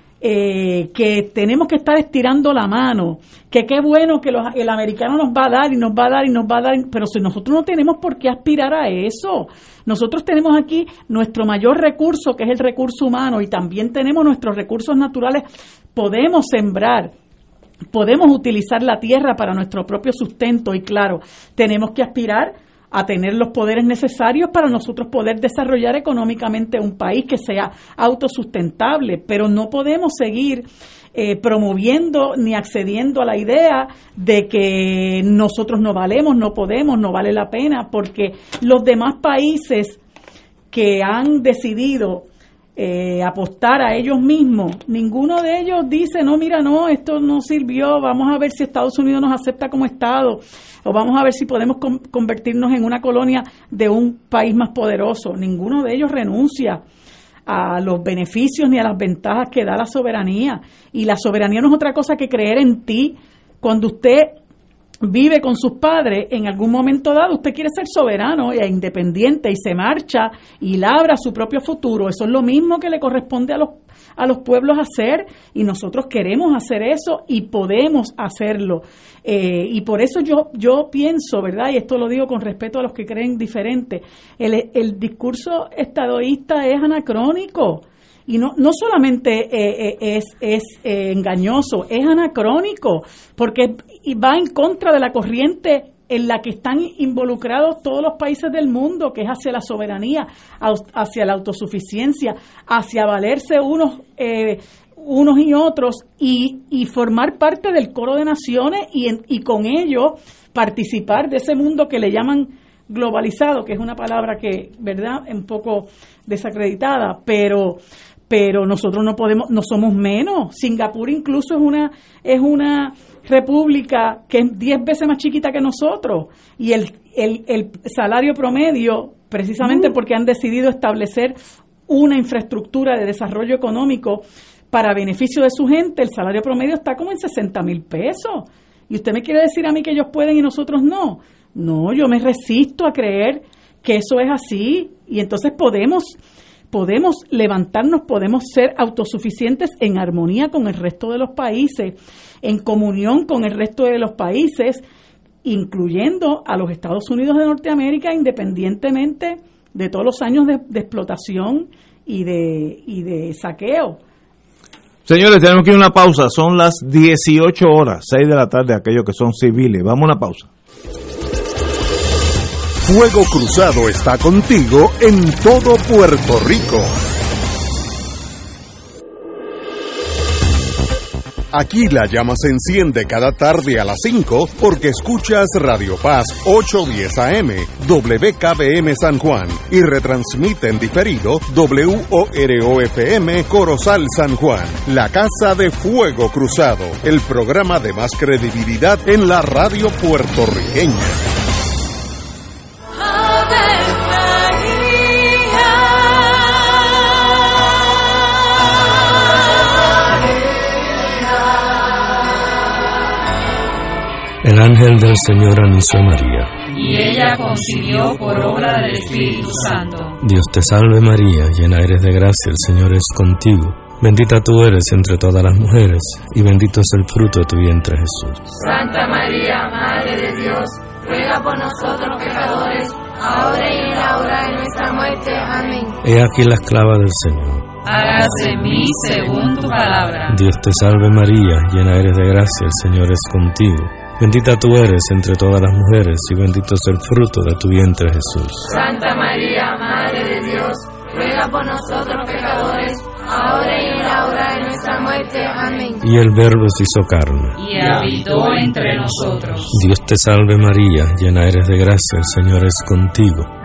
eh, que tenemos que estar estirando la mano, que qué bueno que los- el americano nos va a dar y nos va a dar y nos va a dar, pero si nosotros no tenemos por qué aspirar a eso, nosotros tenemos aquí nuestro mayor recurso, que es el recurso humano, y también tenemos nuestros recursos naturales, podemos sembrar, podemos utilizar la tierra para nuestro propio sustento y claro, tenemos que aspirar a tener los poderes necesarios para nosotros poder desarrollar económicamente un país que sea autosustentable, pero no podemos seguir eh, promoviendo ni accediendo a la idea de que nosotros no valemos, no podemos, no vale la pena, porque los demás países que han decidido eh, apostar a ellos mismos, ninguno de ellos dice, no, mira, no, esto no sirvió, vamos a ver si Estados Unidos nos acepta como Estado, o vamos a ver si podemos con- convertirnos en una colonia de un país más poderoso. Ninguno de ellos renuncia a los beneficios ni a las ventajas que da la soberanía. Y la soberanía no es otra cosa que creer en ti. Cuando usted vive con sus padres, en algún momento dado usted quiere ser soberano e independiente y se marcha y labra su propio futuro. Eso es lo mismo que le corresponde a los, a los pueblos hacer y nosotros queremos hacer eso y podemos hacerlo. Eh, y por eso yo, yo pienso, ¿verdad? Y esto lo digo con respeto a los que creen diferente, el, el discurso estadoísta es anacrónico. Y no, no solamente eh, eh, es, es engañoso, es anacrónico, porque y va en contra de la corriente en la que están involucrados todos los países del mundo, que es hacia la soberanía, hacia la autosuficiencia, hacia valerse unos, eh, unos y otros y, y formar parte del coro de naciones y, en- y con ello participar de ese mundo que le llaman globalizado, que es una palabra que, ¿verdad?, un poco desacreditada, pero pero nosotros no podemos no somos menos. Singapur incluso es una es una república que es 10 veces más chiquita que nosotros y el, el, el salario promedio precisamente porque han decidido establecer una infraestructura de desarrollo económico para beneficio de su gente, el salario promedio está como en 60 mil pesos. Y usted me quiere decir a mí que ellos pueden y nosotros no. No, yo me resisto a creer que eso es así. Y entonces podemos, podemos levantarnos, podemos ser autosuficientes en armonía con el resto de los países, en comunión con el resto de los países, incluyendo a los Estados Unidos de Norteamérica, independientemente de todos los años de, explotación y de, y de saqueo. Señores, tenemos que ir a una pausa. Son las 18 horas, 6 de la tarde, aquellos que son civiles. Vamos a una pausa. Fuego Cruzado está contigo en todo Puerto Rico. Aquí la llama se enciende cada tarde a las 5 porque escuchas Radio Paz 810 AM, WKBM San Juan y retransmite en diferido WOROFM Corozal San Juan, la Casa de Fuego Cruzado, el programa de más credibilidad en la radio puertorriqueña. El ángel del Señor anunció a María. Y ella concibió por obra del Espíritu Santo. Dios te salve María, llena eres de gracia, el Señor es contigo. Bendita tú eres entre todas las mujeres, y bendito es el fruto de tu vientre Jesús. Santa María, Madre de Dios, ruega por nosotros pecadores, ahora y en la hora de nuestra muerte. Amén. He aquí la esclava del Señor. Hágase en mí según tu palabra. Dios te salve María, llena eres de gracia, el Señor es contigo. Bendita tú eres entre todas las mujeres y bendito es el fruto de tu vientre Jesús. Santa María, Madre de Dios, ruega por nosotros pecadores, ahora y en la hora de nuestra muerte. Amén. Y el Verbo se hizo carne. Y habitó entre nosotros. Dios te salve María, llena eres de gracia, el Señor es contigo.